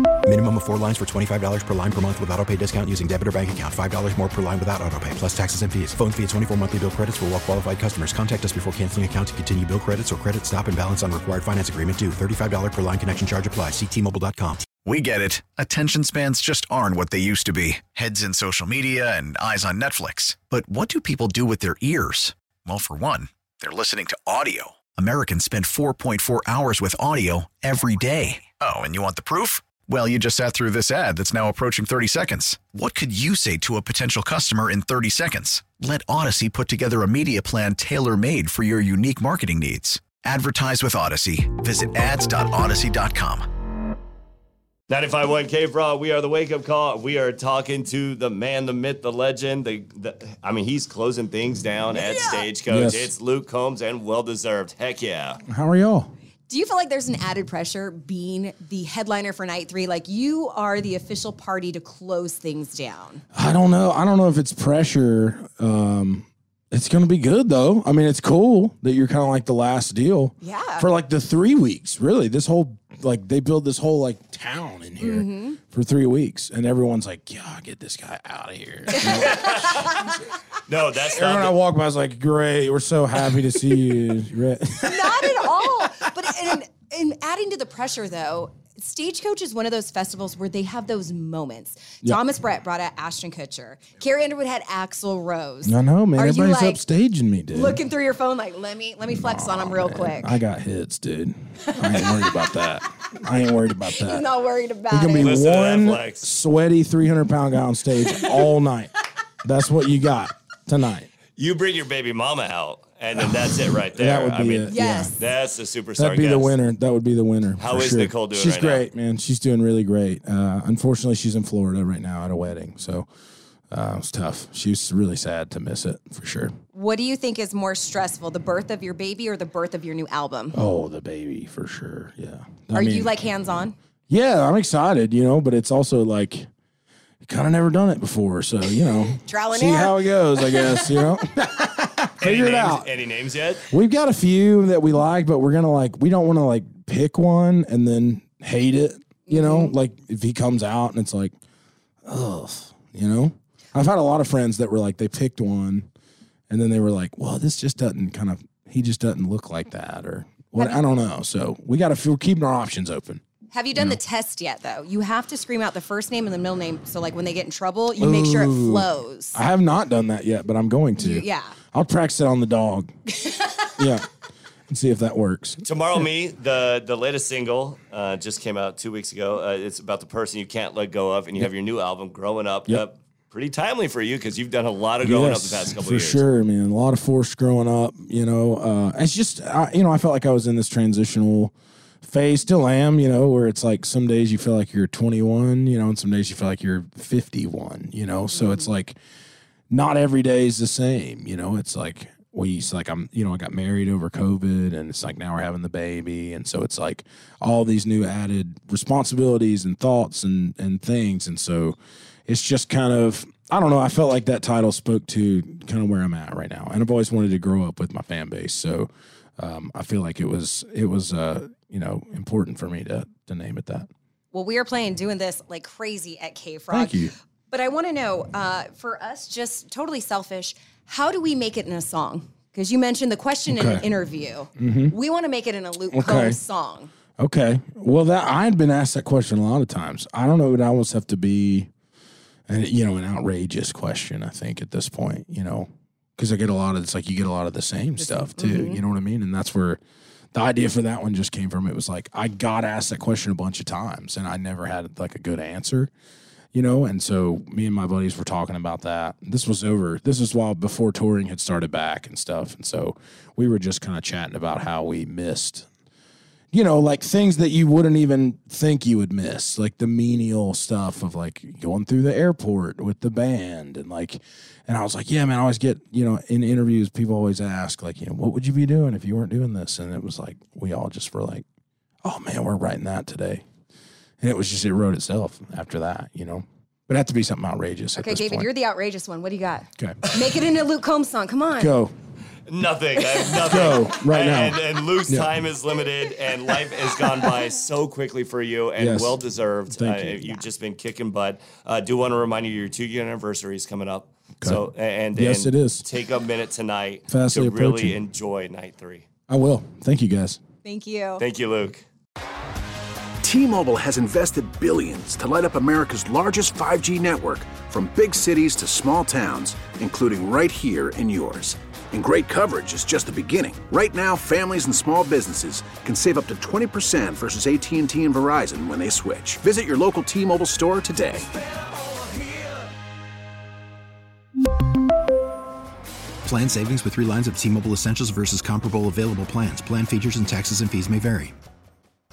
Minimum of four lines for $25 per line per month with auto pay discount using debit or bank account. $5 more per line without auto pay, plus taxes and fees. Phone fee at 24 monthly bill credits for all well qualified customers. Contact us before canceling account to continue bill credits or credit stop and balance on required finance agreement due. $35 per line connection charge apply. Ctmobile.com. We get it. Attention spans just aren't what they used to be. Heads in social media and eyes on Netflix. But what do people do with their ears? Well, for one, they're listening to audio. Americans spend 4.4 hours with audio every day. Oh, and you want the proof? Well, you just sat through this ad that's now approaching 30 seconds. What could you say to a potential customer in 30 seconds? Let Odyssey put together a media plan tailor made for your unique marketing needs. Advertise with Odyssey. Visit ads.odyssey.com. 951 K Fraud, we are the wake up call. We are talking to the man, the myth, the legend. The, the I mean, he's closing things down at Stagecoach. Yes. It's Luke Combs and well deserved. Heck yeah. How are y'all? Do you feel like there's an added pressure being the headliner for night three? Like you are the official party to close things down. I don't know. I don't know if it's pressure. Um, it's going to be good though. I mean, it's cool that you're kind of like the last deal. Yeah. For like the three weeks, really. This whole like they build this whole like town in here Mm-hmm. for three weeks, and everyone's like, "Yeah, get this guy out of here." No, that's Everyone I not. walk by is like, "Great, we're so happy to see you." Right. Not at all. But in, in adding to the pressure though, Stagecoach is one of those festivals where they have those moments. Thomas Brett brought out Ashton Kutcher. Carrie Underwood had Axl Rose. I know, man. Are you Everybody's like upstaging me, dude. looking through your phone like let me let me flex on him real quick? Oh, I got hits, dude. I ain't worried about that. I ain't worried about that. I'm not worried about There's gonna be it. Listen to that one flex. sweaty 300 pound guy on stage all night. That's what you got tonight. You bring your baby mama out, and then that's it right there. That would be I mean, it. yes. That's the superstar. That'd be the guest. winner. That would be the winner. How for is sure. Nicole doing She's right now? great, man. She's doing really great. Uh, unfortunately, she's in Florida right now at a wedding, so uh, it was tough. She was really sad to miss it for sure. What do you think is more stressful, the birth of your baby or the birth of your new album? Oh, the baby for sure. Yeah. I Are you mean- like hands on? Yeah, I'm excited, you know, but it's also like kind of never done it before, so you know, Trial and see error. how it goes, I guess. You know, Any figure it names- out. Any names yet? We've got a few that we like, but we're gonna like we don't want to like pick one and then hate it. You know, like if he comes out and it's like, ugh, you know. I've had a lot of friends that were like they picked one, and then they were like, well, this just doesn't kind of he just doesn't look like that or. What, I don't know. So we got to, we're keeping our options open. Have you done the test yet, though? You have to scream out the first name and the middle name. So, like, when they get in trouble, you make sure it Ooh. flows. I have not done that yet, but I'm going to. yeah. I'll practice it on the dog. yeah. And see if that works. Tomorrow Me, the the latest single, uh, just came out two weeks ago. Uh, it's about the person you can't let go of, and you have your new album, Growing Up. Yep. Uh, pretty timely for you because you've done a lot of growing up Yes, the past couple for years. sure, man. A lot of force growing up, you know. Uh, it's just, I, you know, I felt like I was in this transitional phase, still am, you know, where it's like some days you feel like you're 21, you know, and some days you feel like you're 51, you know. So it's like, not every day is the same. You know, it's like we it's like I'm you know, I got married over COVID and it's like now we're having the baby. And so it's like all these new added responsibilities and thoughts and and things. And so it's just kind of I don't know, I felt like that title spoke to kind of where I'm at right now. And I've always wanted to grow up with my fan base. So um, I feel like it was it was uh, you know, important for me to to name it that. Well, we are playing doing this like crazy at K Frog. Thank you. But I want to know uh, for us, just totally selfish, how do we make it in a song? Because you mentioned the question in an Okay. Mm-hmm. interview. We want to make it in a Luke Okay. Combs song. Okay. Well, that I had been asked that question a lot of times. I don't know. It would almost have to be, an, you know, an outrageous question. I think at this point, you know, because I get a lot of it's like you get a lot of the same mm-hmm. stuff too. You know what I mean? And that's where the idea for that one just came from. It was like I got asked that question a bunch of times, and I never had like a good answer. You know, and so me and my buddies were talking about that. This was over. This is while before touring had started back and stuff. And so we were just kind of chatting about how we missed you know, like things that you wouldn't even think you would miss, like the menial stuff of like going through the airport with the band and like, and I was like, yeah, man, I always get, you know, in interviews, people always ask, like, you know, what would you be doing if you weren't doing this? And it was like, we all just were like, oh man, we're writing that today. And it was just, it wrote itself after that, you know? But it had to be something outrageous. Okay, David, you're the outrageous one. What do you got? you're. Okay. Make it into a Luke Combs song. Come on. Go. Nothing. I have nothing. Go right now. And, and, and Luke's time is limited, and life has gone by so quickly for you, and Yes. well deserved. Thank uh, you. You've just been kicking butt. I uh, do want to remind you, your two year anniversary is coming up. So and Yes, and it is. Take a minute tonight Fastly to really approaching. enjoy night three. I will. Thank you guys. Thank you. Thank you, Luke. T-Mobile has invested billions to light up America's largest 5G network from big cities to small towns, including right here in yours. And great coverage is just the beginning. Right now, families and small businesses can save up to 20% versus AT&T and Verizon when they switch. Visit your local T-Mobile store today. Plan savings with three lines of T Mobile Essentials versus comparable available plans. Plan features and taxes and fees may vary.